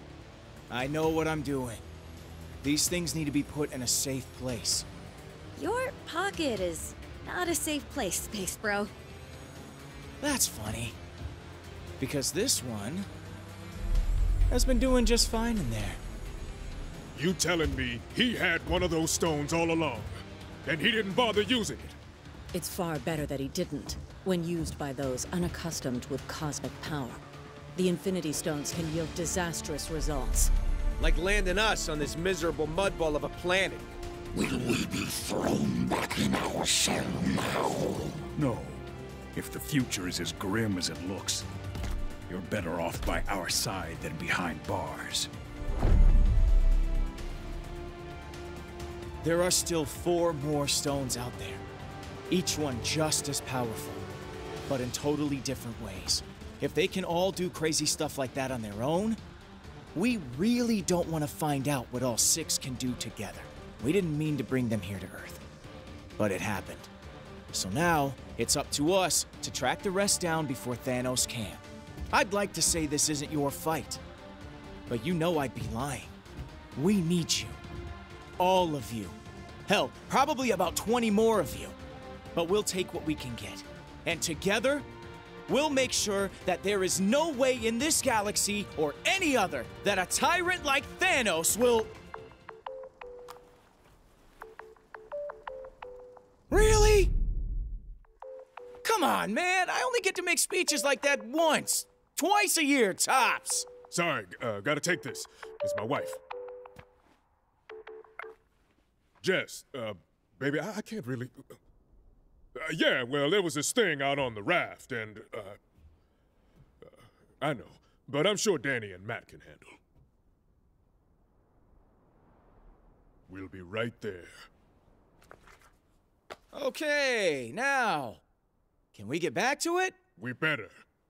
I know what I'm doing. These things need to be put in a safe place. Your pocket is not a safe place, Space Bro. That's funny. Because this one has been doing just fine in there. You telling me he had one of those stones all along, and he didn't bother using it? It's far better that he didn't, when used by those unaccustomed with cosmic power. The Infinity Stones can yield disastrous results. Like landing us on this miserable mudball of a planet. Will we be thrown back in our shell now? No. If the future is as grim as it looks, you're better off by our side than behind bars. There are still four more stones out there. Each one just as powerful, but in totally different ways. If they can all do crazy stuff like that on their own, we really don't want to find out what all six can do together. We didn't mean to bring them here to Earth, but it happened. So now, it's up to us to track the rest down before Thanos can. I'd like to say this isn't your fight, but you know I'd be lying. We need you. All of you. Hell, probably about 20 more of you. But we'll take what we can get. And together, we'll make sure that there is no way in this galaxy or any other that a tyrant like Thanos will. Really? Come on, man. I only get to make speeches like that once. Twice a year, tops. Sorry, uh, gotta take this. It's my wife. Jess, uh, baby, I, I can't really. Uh, yeah, well, there was this thing out on the raft, and, uh, uh, I know, but I'm sure Danny and Matt can handle. We'll be right there. Okay, now, can we get back to it? We better,